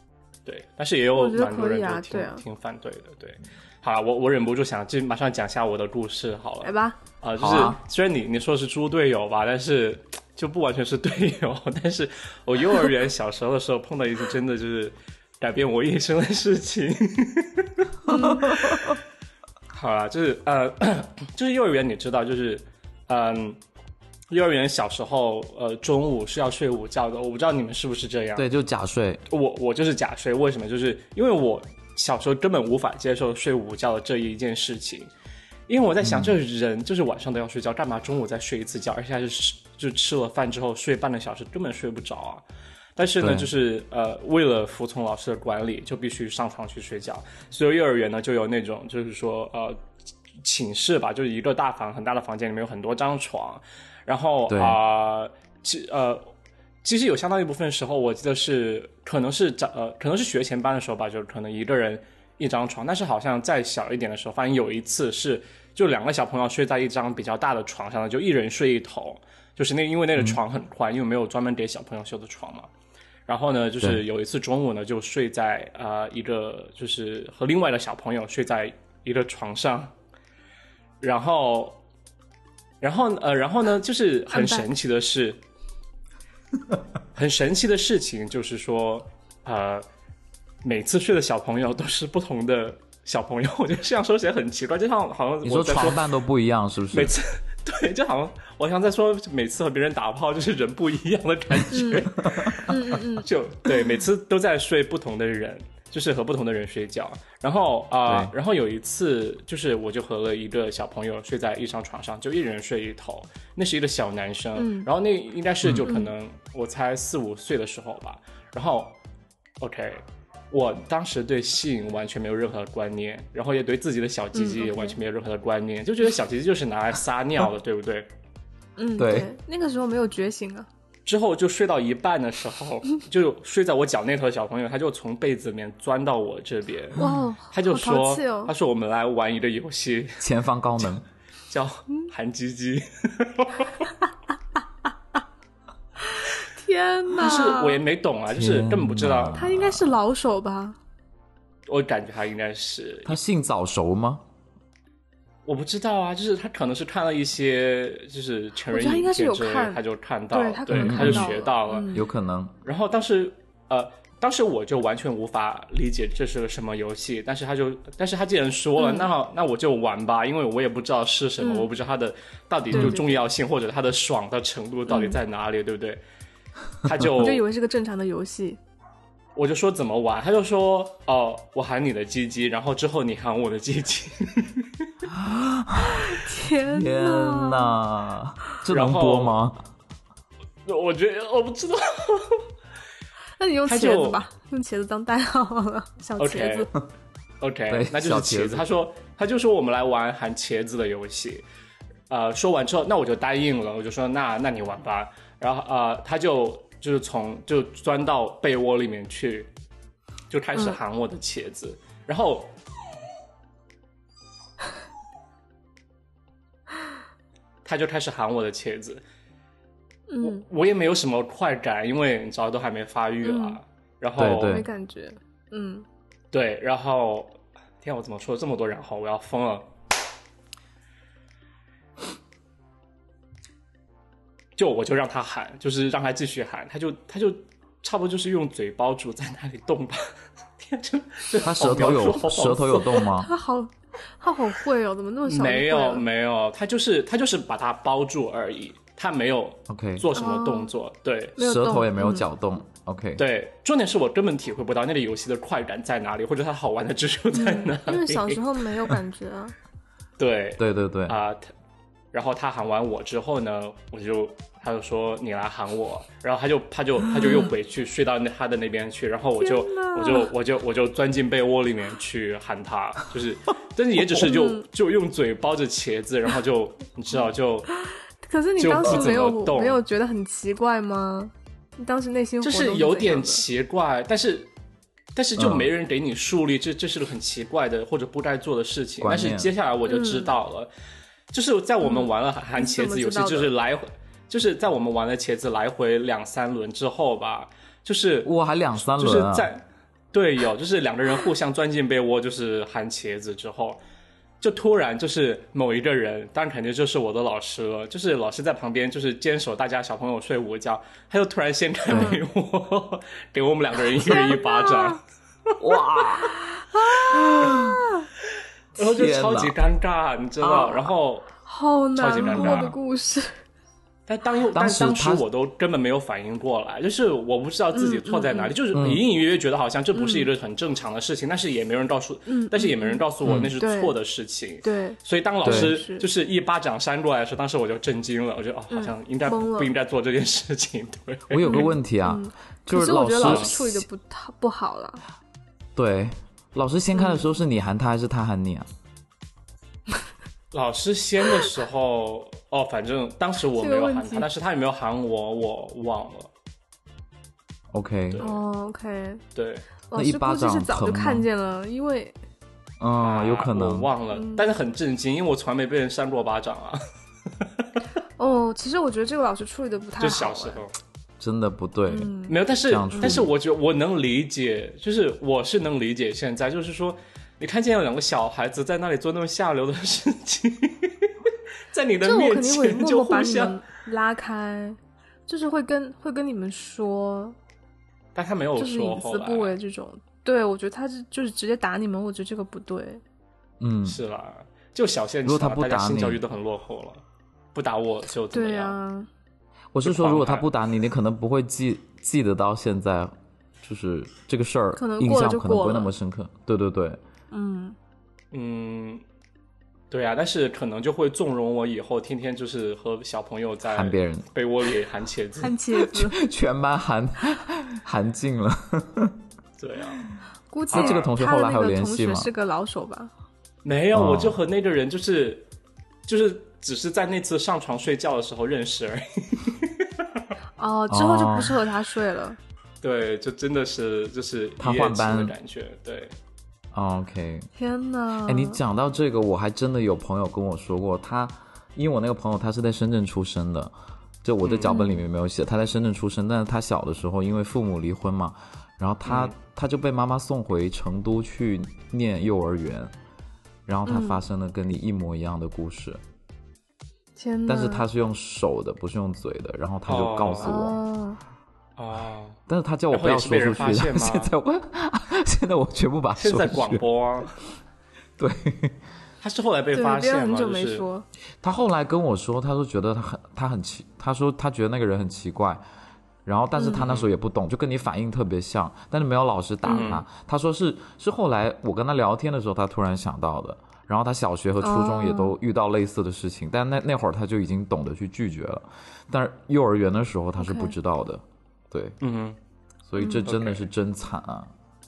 对，但是也有我觉得蛮多可人以啊就挺、对啊挺反对的。对，好啊，我我忍不住想，就马上讲下我的故事好了来。吧，啊、就好是、啊虽然你你说是猪队友吧，但是就不完全是队友。 但是我幼儿园小时候的时候碰到一次真的就是改变我一生的事情。 好啦，就是呃，就是幼儿园，你知道，就是嗯，幼儿园小时候呃中午是要睡午觉的，我不知道你们是不是这样。对，就假睡，我我就是假睡，为什么？就是因为我小时候根本无法接受睡午觉的这一件事情，因为我在想，这人就是晚上都要睡觉，干嘛中午再睡一次觉？而且还是吃就吃了饭之后睡半个小时，根本睡不着啊。但是呢，对就是呃，为了服从老师的管理，就必须上床去睡觉。所以幼儿园呢，就有那种就是说呃，寝室吧，就是一个大房很大的房间里面有很多张床，然后对啊、呃其呃，其实有相当一部分时候，我记得是可能是早呃，可能是学前班的时候吧，就是可能一个人一张床，但是好像再小一点的时候，发现有一次是就两个小朋友睡在一张比较大的床上的，就一人睡一头，就是那因为嗯那个床很宽，因为没有专门给小朋友修的床嘛。然后呢，就是对有一次中午呢，就睡在呃一个就是和另外的小朋友睡在一个床上，然后，然后呃，然后呢，就是很很棒神奇的是，很神奇的事情就是说，呃，每次去的小朋友都是不同的小朋友，我觉得这样说起来很奇怪，就像好像你我说在床伴都不一样是不每是？次对，就好像我想在说每次和别人打炮就是人不一样的感觉，嗯嗯嗯， 就对，每次都在睡不同的人，就是和不同的人睡觉。然后啊、呃对然后有一次就是我就和了一个小朋友睡在一张床上，就一人睡一头。那是一个小男生，嗯然后那应该是就可能我才四五岁的时候吧。然后，OK，我当时对性完全没有任何观念，然后也对自己的小鸡嗯鸡，OK 完全没有任何的观念，就觉得小鸡鸡就是拿来撒尿 的，对不对？嗯，对对，那个时候没有觉醒啊，之后就睡到一半的时 候，就睡在我脚那头的小朋友，他就从被子里面钻到我这边，哇哦，他就好说淘气：“哦他，说我们来玩一个游戏，前方高能，叫含鸡鸡。天”哪！但是我也没懂啊，就是根本不知道天。他应该是老手吧？我感觉他应该是，他性早熟吗？我不知道啊，就是他可能是看了一些就是成人我觉得他应影该是片有之类的，看他就看到，对他可能他看就到学了到了。嗯有可能，然后当时呃，当时我就完全无法理解这是个什么游戏，但是他就，但是他既然说了，嗯那好那我就玩吧，因为我也不知道是什么，嗯我不知道它的到底对就对嗯重要性或者它的爽的程度到底在哪里，对不对？他就 我就以为是个正常的游戏，我就说怎么玩，他就说哦、我喊你的鸡鸡，然后之后你喊我的鸡鸡， 天天哪！哪，这然能后播吗？我觉得哦我不知道。那你用他茄就子吧，用茄子当代号好了， 小茄 OK 子。 OK，对那就小是茄茄子子。他说，他就说我们来玩含茄子的游戏。呃，说完之后，那我就答应了，我就说那那你玩吧。然后呃，他就就是从就钻到被窝里面去，就开始嗯喊我的茄子。然后他就开始喊我的茄子，嗯，我也没有什么快感，因为你知道都还没发育啦。嗯然后对对没感觉。嗯，对，然后天啊，我怎么说了这么多然后？我要疯了！就我就让他喊，就是让他继续喊，他就他就差不多就是用嘴包住在那里动吧。 天啊，这这他好舌描头述有好舌头有动吗？他好，他好会哦，怎么那么小就会没有了？没有，他就是他就是把它包住而已，他没有 OK 做什么动作。对没有舌头动也没有嗯搅动。OK，对，重点是我根本体会不到那个游戏的快感在哪里，或者它好玩的之处在哪 里。因为小时候没有感觉 啊。对对对对，啊、他然后他喊完我之后呢，我就他就说你来喊我，然后他就他就他就又回去睡到那他的那边去，然后我就天哪我就我就我就钻进被窝里面去喊他，就是，但是也只是 嗯就就用嘴包着茄子，然后就你知道就可是你就当不时怎没有么动没有觉得很奇怪吗？你当时内心就活动是是有怎样点的奇怪，但是。但是就嗯没人给你树立这这是个很奇怪的或者不该做的事情。观但是念接下来我就知道了，就是在我们玩了含嗯你是茄怎么子游知戏，道的就是来回，就是在我们玩了茄子来回两三轮之后吧，就是哇，还两三就是轮啊！在对有就是两个人互相钻进被窝，就是含茄子之后，就突然就是某一个人，当然肯定就是我的老师了，就是老师在旁边就是坚守大家小朋友睡午觉，他就突然掀开被嗯窝，给我们两个人一人一巴掌，哇，然后就天超级哪尴尬，你知道，啊然后。好超级难尴过尬的故事。 但当但当时当时他嗯我都根本没有反应过来，就是我不知道自己错在哪里，就是隐隐约约觉得好像这不是一个很正常的事情，但是也没人告诉，嗯但是也没人告诉我那是对错的事情。对，所以当老对师是就是一巴掌扇过来的时候，当时我就震惊了，我觉得哦，好像应该懵嗯了不应该做这件事情。 对，我有个问题啊，就嗯可是是我觉得老师师处理的不太不好了。对老师先开的时候嗯是你喊他还是他喊你啊？老师先的时候，哦，反正当时我没有喊这个问他，题但是他也没有喊我，我忘了。 OK，对哦，OK，对，老那一师巴估计是掌早疼就吗看见了，因为啊嗯，有可我能。忘了，但是很震惊，因为我从来没被人扇过巴掌啊，哦，其实我觉得这个老师处理的不啊太好。哎嗯就小时候。真的不对，没有，但这是样处理但是我觉得我能理解，就是我是能理解现在，就是说你看见有两个小孩子在那里做那种下流的事情，在你的 这我面肯定会前默就默把互你相们拉开，就是会跟会跟你们说，但他没有就是哦说隐后私来部位这种。对，我觉得他是就是直接打你们，我觉得这个不对。嗯，是啦，就小县如果城他啊，不大家打性教你育都很落后了，不打我就怎么对啊呀、样？我是说，就如果他狂不打你，你可能不会记记得到现在，就是这个事儿可能印过了象就可能不过会那了么深刻。对对对，嗯，嗯，对啊，但是可能就会纵容我以后天天就是和小朋友在喊别 人，被窝里喊茄子。看茄 子，全班含含尽了。对啊，估计那这个同学他的后来还有那个联同系学吗是个老手吧？没有，我哦就和那个人就是就是只是在那次上床睡觉的时候认识而已。 哦，之后就哦不是和他睡了。对，就真的是就是他一夜换情的班感觉。对，哦 OK，天哪！哎，你讲到这个，我还真的有朋友跟我说过，他因为我那个朋友他是在深圳出生的，就我的脚本里嗯面没有写，他在深圳出生，但是他小的时候因为父母离婚嘛，然后嗯他、他就被妈妈送回成都去念幼儿园，然后他嗯发生了跟你一模一样的故事，天哪！但是他是用手的，不是用嘴的，然后他就告诉我，哦，哦，但是他叫我然后不要也是说被出人去，发现然后吗 现在我现在我全部把它现说在出广去，播啊， 对。他是后来被对，发别现人很吗？久就没是说。他后来跟我说，他说觉得他很他很奇，他说他觉得那个人很奇怪，然后但是他那时嗯候也不懂，就跟你反应特别像，但是没有老师打他。他说是是后来我跟他聊天的时候，他突然想到的。然后他小学和初中也哦都遇到类似的事情，但那那会儿他就已经懂得去拒绝了，但是幼儿园的时候他是 OK 不知道的对，嗯，所以这真的 OK 是真惨啊！